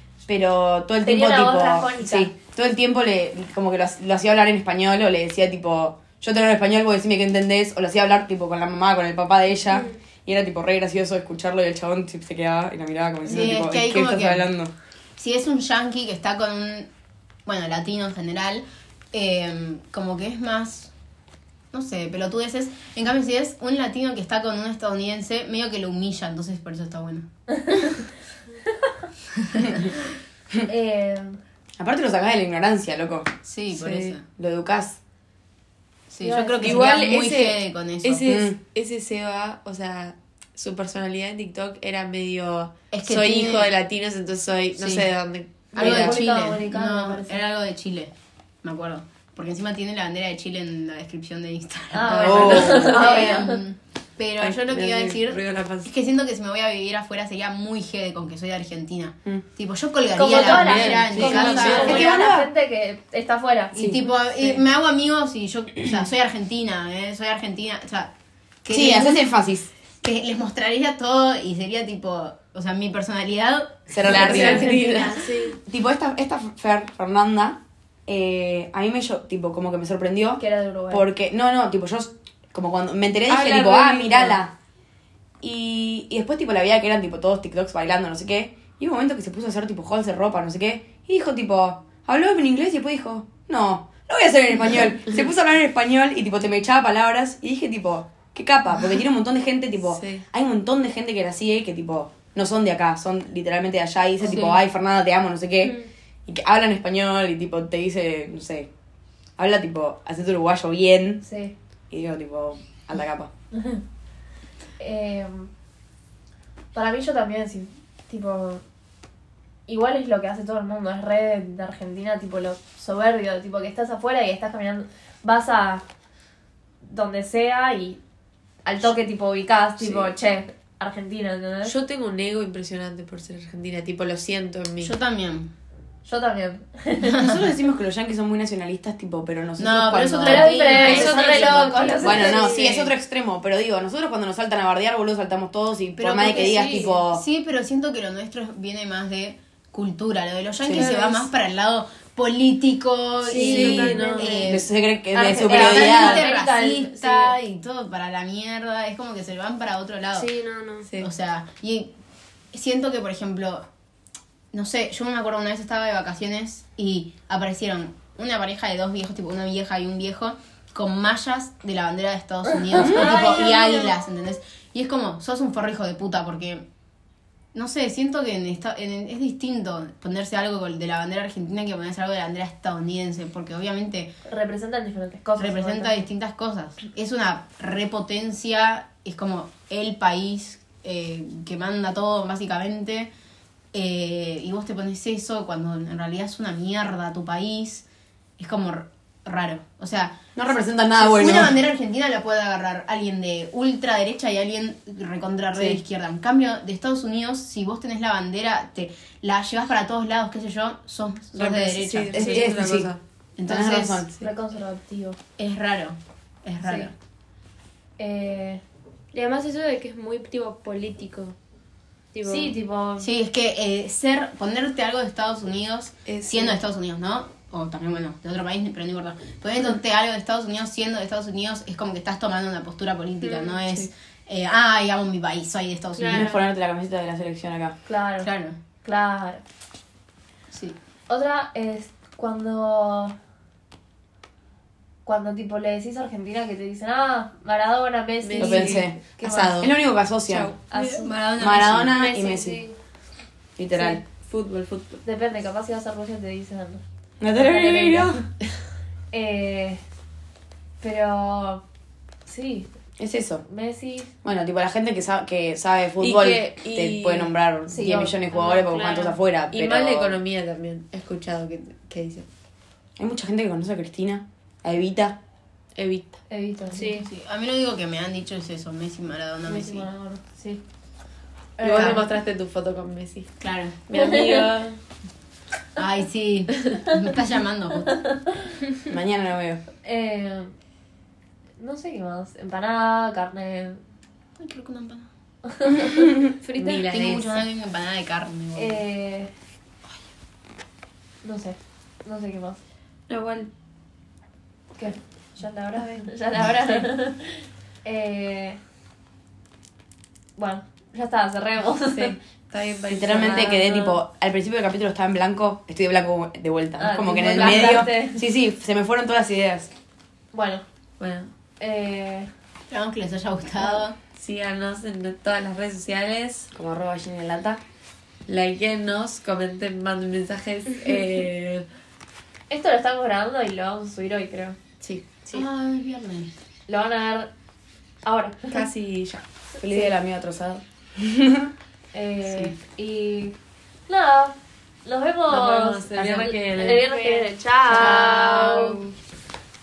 pero todo el Tenía tiempo una voz tipo rafónica. sí todo el tiempo le como que lo, ha- lo hacía hablar en español o le decía tipo yo te hablo en español vos decime que entendés o lo hacía hablar tipo con la mamá con el papá de ella y era tipo re gracioso escucharlo y el chabón tipo, se quedaba y la miraba como diciendo Sí, es tipo que hay ¿de qué como estás que- hablando? si es un yankee que está con un, bueno, latino en general, eh, como que es más, no sé, pelotudeces. En cambio, si es un latino que está con un estadounidense, medio que lo humilla, entonces por eso está bueno. Eh, aparte lo sacás de la ignorancia loco Sí, por Sí. eso. lo educás Sí, Iba a yo creo que decir- igual Igual muy ese- heavy con eso. Ese, es- Mm. ese Seba, o sea, su personalidad en TikTok era medio. Es que soy tiene- hijo de latinos, entonces soy. No Sí. sé de dónde. algo de era. República Chile. Dominicana, me No, parece. era algo de Chile, me acuerdo. Porque encima tiene la bandera de Chile en la descripción de Instagram. ah, Oh. bueno. Ah, Eh, bueno. Pero Ay, yo lo me que iba a hace decir ruido la panza. es que siento que si me voy a vivir afuera sería muy jede con que soy de Argentina. Mm. Tipo, yo colgaría Como la toda la bandera en gente. mi Como casa. toda- como Es que la van a- gente que está afuera. Y tipo, y me hago amigos y yo, o sea, soy argentina, ¿eh? soy argentina, o sea, que, sí haces énfasis que les mostraría todo y sería tipo, o sea, mi personalidad Ser argentina. Sí. tipo esta, esta Fer, Fernanda eh, a mí me yo, tipo como que me sorprendió Que era de Uruguay. Porque, no, no, tipo, yo como cuando me enteré dije, Habla tipo, re ah, lindo". mirala. Y, y después, tipo, la veía que eran, tipo, todos TikToks bailando, no sé qué. Y hubo un momento que se puso a hacer, tipo, hauls de ropa, no sé qué. Y dijo, tipo, habló en inglés y después dijo, no, no voy a hacer en español. se puso a hablar en español y, tipo, te me echaba palabras. Y dije, tipo, qué capa, porque tiene un montón de gente, tipo, Sí. hay un montón de gente que la sigue que, tipo, no son de acá, son literalmente de allá. Y dice, tipo, ay, Fernanda, te amo, no sé qué. Y que hablan español y, tipo, te dice, no sé, habla, tipo, acento uruguayo bien. Sí. Y digo, tipo, alta capa. Eh, para mí yo también, sí. Tipo, igual es lo que hace todo el mundo, es red de Argentina, tipo lo soberbio, tipo que estás afuera y estás caminando, vas a donde sea y al toque tipo ubicás, tipo, Sí. che, Argentina, ¿entendés? Yo, Yo tengo un ego impresionante por ser argentina, tipo, lo siento en mí. yo también. también. Nosotros decimos que los yankees son muy nacionalistas, tipo, pero nosotros. No, pero eso te cuando- Pero lo es digo, diferente, eso son te re lo digo. locos los Bueno, no, argentinos. sí, es otro extremo, pero digo, nosotros cuando nos saltan a bardear, boludo, saltamos todos y Pero por más de que porque digas, sí, tipo. Sí, pero siento que lo nuestro viene más de cultura. Lo de los yankees Sí. se va más para el lado político Sí, y total, no. eh, De, se cree que Ah, de sí, superioridad. eh, totalmente América del- racista y todo para la mierda. Es como que se van para otro lado. Sí, no, no. Sí. O sea, y siento que, por ejemplo, no sé, yo me acuerdo una vez estaba de vacaciones y aparecieron una pareja de dos viejos, tipo una vieja y un viejo, con mallas de la bandera de Estados Unidos o tipo, y águilas, ¿entendés? Y es como, sos un forro hijo de puta porque, no sé, siento que en esta- en- es distinto ponerse algo con- de la bandera argentina que ponerse algo de la bandera estadounidense, porque obviamente Representan diferentes cosas. representa igual. distintas cosas. Es una repotencia, es como el país eh, que manda todo, básicamente. Eh, y vos te pones eso cuando en realidad es una mierda tu país. Es como r- raro. O sea, No representan nada Ah, bueno. una bandera argentina la puede agarrar alguien de ultraderecha y alguien recontra re de Sí. izquierda. En cambio, de Estados Unidos, si vos tenés la bandera, te la llevas para todos lados, qué sé yo, sos, sos de Repre- sí, derecha. sí, Es- sí, es- es otra sí. cosa. Entonces, Tenés razón. Re conservativo. es raro. Es raro. Sí. Eh, Y además eso de que es muy tipo político. Tipo, sí, tipo... Sí, es que eh, ser, ponerte algo de Estados Unidos, Es- siendo de Estados Unidos, ¿no? O también, bueno, de otro país, pero no importa. Ponerte algo de Estados Unidos, siendo de Estados Unidos, es como que estás tomando una postura política, no es, eh, ah, amo mi país, soy de Estados Claro. Unidos. Tienes ponerte la camiseta de la selección acá. Claro, claro. Claro, claro. sí. Otra es cuando. Cuando tipo le decís a Argentina que te dicen, ah, Maradona, Messi. Lo Sí. pensé. ¿Qué Ah, Asado. Es lo único que asocia. Chau. más? Azul. Maradona. Maradona y Messi, Messi. sí. Literal. Fútbol, fútbol. Depende, capaz si vas a Rusia te dicen. Natalia Oreiro. Eh, pero. Sí, Es eso. Messi. Bueno, tipo, la gente que sabe, que sabe fútbol que- te y- Ah, puede nombrar Sí, 10 no, millones de jugadores porque claro. cuántos afuera. Y pero- mal de economía también. He escuchado que, que dice. Hay mucha gente que conoce a Cristina, a Evita. Evita. He visto. Sí. Sí, a mí lo único que me han dicho es eso, Messi, Maradona, Messi, Messi. Maradona, sí. Eh, Y vos me mostraste tu foto con Messi. Claro. Mi amiga. Ay, sí. Me estás llamando justo. Mañana no veo. Eh, no sé qué más. Empanada, carne. Ay, creo que una empanada. Frita. Tengo mucho más que empanada de carne. boludo. Eh, no sé. No sé qué más. No, igual. ¿Qué? Ya la habrás Ya la habrás eh, Bueno, ya está, cerremos. Sí. Está bien parecido. Literalmente Ah. quedé tipo, al principio del capítulo estaba en blanco, estoy de blanco de vuelta. Ah, como que en tipo, el medio. blancaste. Sí, sí, se me fueron todas las ideas. Bueno, Bueno, eh, Esperamos que les haya gustado. síganos en todas las redes sociales. Como arroba gallina en lata. Likeennos, comenten, manden mensajes. Eh, esto lo estamos grabando y lo vamos a subir hoy, creo. sí, Ay, viernes. Lo van a ver ahora. casi ya. Feliz día del amigo atrasado. Eh, Y nada, nos vemos. Nos vemos el viernes que viene. El viernes que viene. Chao.